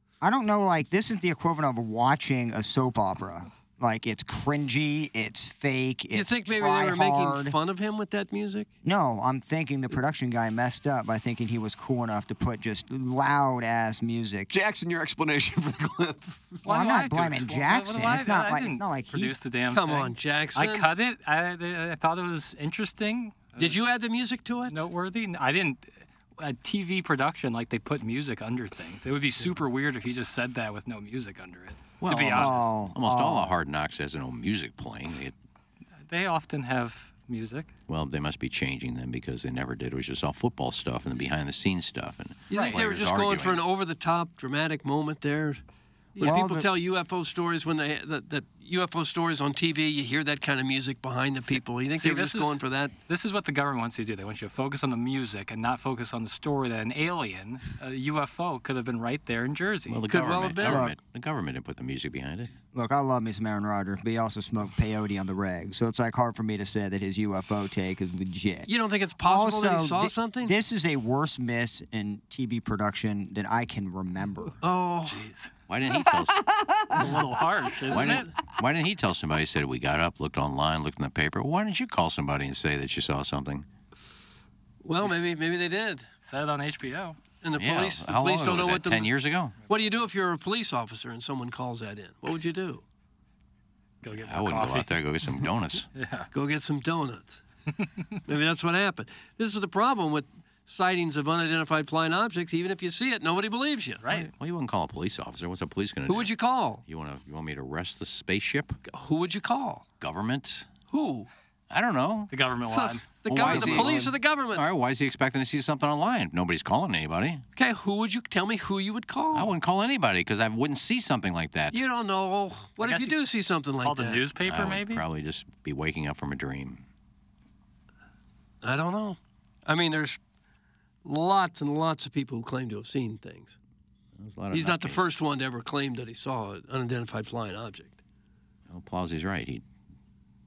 I don't know. Like this is the equivalent of watching a soap opera. Like it's cringy. It's fake. It's you think maybe they were try-hard. making fun of him with that music? No, I'm thinking the production guy messed up by thinking he was cool enough to put just loud ass music. Jackson, your explanation for the clip. Well, I'm do I not have to blaming explain? Jackson. What do I- It's not I like, didn't not like he- produce the damn Come thing. on, Jackson. I cut it. I, I thought it was interesting. Did you add the music to it? Noteworthy. I didn't. A TV production, like they put music under things. It would be super weird if he just said that with no music under it. to be honest, almost, almost all of Hard Knocks has no music playing. It, they often have music. well, they must be changing them because they never did. It was just all football stuff and the behind the scenes stuff. And You think they were players just going for arguing. an over the top dramatic moment there? When Well, people the- tell UFO stories when they that, that UFO stories on TV, you hear that kind of music behind the people. You think See, they were this just is- going for that? This is what the government wants you to do. They want you to focus on the music and not focus on the story that an alien, a UFO, could have been right there in Jersey. Well, the government, government, the government didn't put the music behind it. Look, I love me some Aaron Rodgers, but he also smoked peyote on the reg, so it's like hard for me to say that his UFO take is legit. You don't think it's possible that he saw thi- something? This is a worse miss in TV production than I can remember. Oh, jeez. Why didn't he tell? It's a little harsh, isn't Why it? didn't, why didn't he tell somebody? He said we got up, looked online, looked in the paper. Why didn't you call somebody and say that you saw something? Well, maybe maybe they did. Said it on HBO. And the Yeah, police, the how police long don't ago know was what that? to- 10 years ago? What do you do if you're a police officer and someone calls that in? What would you do? Go get I wouldn't go out there and go get some donuts. Yeah. Go get some donuts. Maybe that's what happened. This is the problem with sightings of unidentified flying objects. Even if you see it, nobody believes you, right? Well, you wouldn't call a police officer. What's a police going to do? Who would you call? You want to? You want me to arrest the spaceship? Who would you call? Government. Who? I don't know. The government So, line. the gov- the police or the government? All right. Why is he expecting to see something online? Nobody's calling anybody. Okay, who would you tell me who you would call? I wouldn't call anybody because I wouldn't see something like that. You don't know. What if you do see something like that? I would Probably just be waking up from a dream. I don't know. I mean, there's lots and lots of people who claim to have seen things. He's not the first one to ever claim that he saw an unidentified flying object. Well, Plowsy's right. He